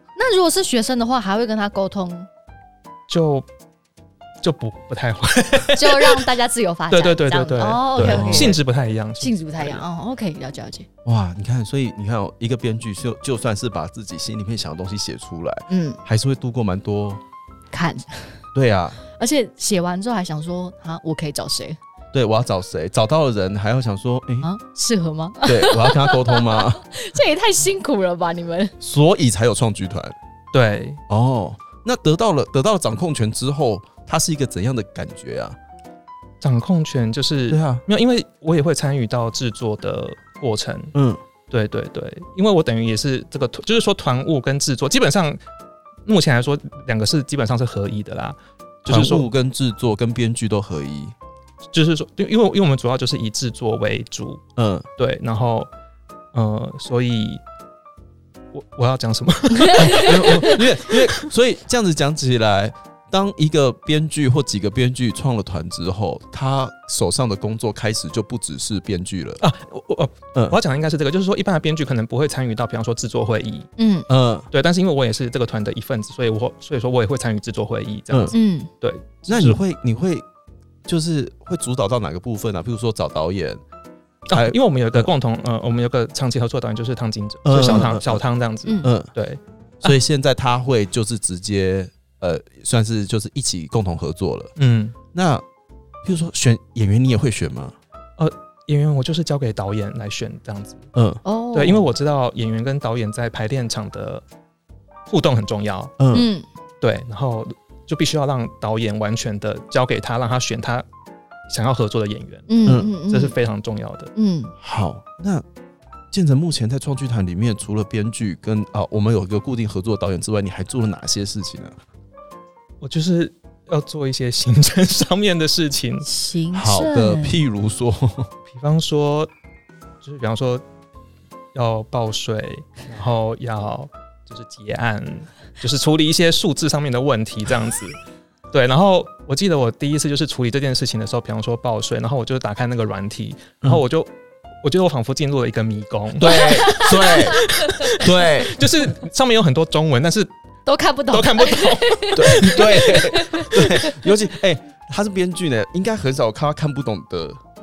那如果是学生的话，还会跟他沟通，就就不不太会，就让大家自由发展。对对对对这对，样哦对 OK OK，性质不太一样，性质不太一样哦。OK，了解了解。哇，你看，所以你看、哦，一个编剧就就算是把自己心里面想的东西写出来，嗯，还是会度过蛮多。看，对啊，而且写完之后还想说啊，我可以找谁对我要找谁？找到了人，还要想说，哎、啊？适合吗？ 对我要跟他沟通吗？这也太辛苦了吧，你们。 所以才有创剧团对，哦。那得到了得到了掌控权之后，它是一个怎样的感觉啊？掌控权就是对啊，没有，因为我也会参与到制作的过程。嗯，对对对，因为我等于也是这个，就是说团务跟制作基本上目前来说，两个是基本上是合一的啦。就是团务说，跟制作跟编剧都合一。就是说，对因为因为我们主要就是以制作为主，嗯，对，然后呃，所以我我要讲 什么？因为因为所以这样子讲起来，当一个编剧或几个编剧创了团之后，他手上的工作开始就不只是编剧了。啊，我我嗯我要讲的应该是这个，就是说一般的编剧可能不会参与到，比方说制作会议，嗯嗯，对，但是因为我也是这个团的一份子，所以我所以说我也会参与制作会议这样子。嗯，那是你会你会就是会主导到哪个部分啊？比如说找导演，啊还，因为我们有一个共同呃，我们有个长期合作的导演就是汤金哲，就是嗯嗯小嗯汤小汤这样子。嗯嗯，对所以现在他会就是直接呃，算是就是一起共同合作了。嗯，那比如说选演员，你也会选吗？演员我就是交给导演来选这样子。嗯哦对，因为我知道演员跟导演在排练场的互动很重要。嗯嗯对，然后就必须要让导演完全的交给他，让他选他想要合作的演员，嗯嗯嗯，这是非常重要的。嗯好，那建成目前在创剧团里面，除了编剧跟啊，我们有一个固定合作的导演之外，你还做了哪些事情呢、我就是要做一些行政上面的事情，行政好的，譬如说，比方说，就是比方说要报税，然后要就是结案，就是处理一些数字上面的问题这样子。 对，然后我记得我第一次就是处理这件事情的时候，比方说报税，然后我就打开那个软体，然后我就、我觉得我仿佛进入了一个迷宫，嗯对对对就是上面有很多中文，但是都看不懂，都看不懂。对对对，尤其哎、他是编剧呢，应该很少看他看不懂的